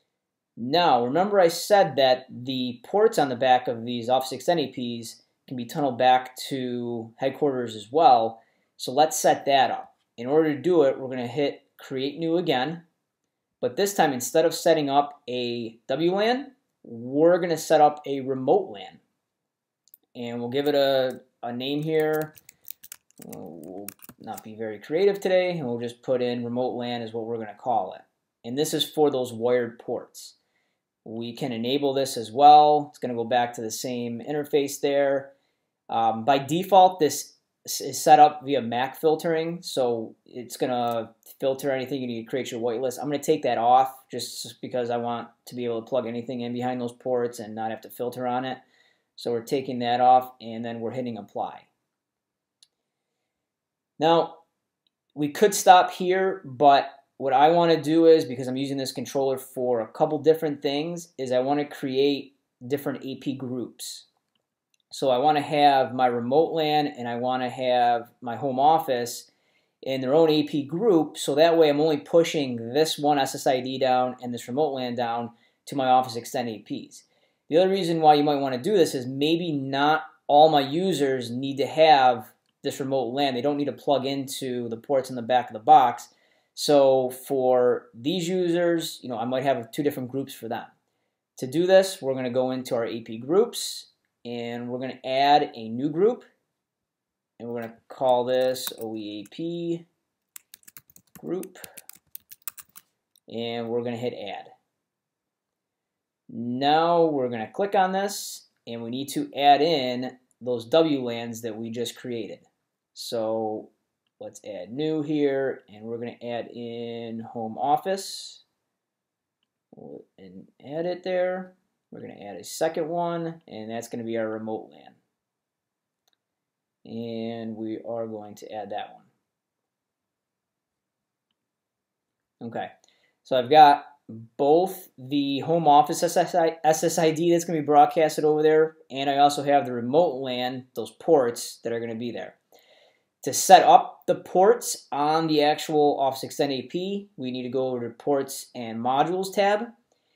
Now, remember I said that the ports on the back of these Office Extend APs can be tunneled back to headquarters as well. So let's set that up. In order to do it, we're going to hit create new again. But this time, instead of setting up a WLAN, we're going to set up a remote LAN. And we'll give it a, a name here. We'll not be very creative today, and we'll just put in remote LAN is what we're going to call it. And this is for those wired ports. We can enable this as well. It's going to go back to the same interface there. Um, by default, this is set up via MAC filtering, so it's to filter anything you need to create your whitelist. I'm to take that off just because I want to be able to plug anything in behind those ports and not have to filter on it. So we're taking that off and then we're hitting apply. Now, we could stop here, but what I want to do is, because I'm using this controller for a couple different things, is I want to create different AP groups. So I want to have my remote LAN and I want to have my home office in their own AP group. So that way I'm only pushing this one SSID down and this remote LAN down to my Office Extend APs. The other reason why you might want to do this is maybe not all my users need to have this remote LAN. They don't need to plug into the ports in the back of the box. So for these users, you know, I might have two different groups for them. To do this, we're going to go into our AP groups and we're going to add a new group and we're going to call this OEAP group and we're going to hit add. Now we're going to click on this and we need to add in those WLANs that we just created. So let's add new here and we're going to add in home office and add it there. We're going to add a second one, and that's going to be our remote LAN. And we are going to add that one. Okay, so I've got both the home office SSID that's going to be broadcasted over there, and I also have the remote LAN, those ports that are going to be there. To set up the ports on the actual Office Extend AP, we need to go over to Ports and Modules tab.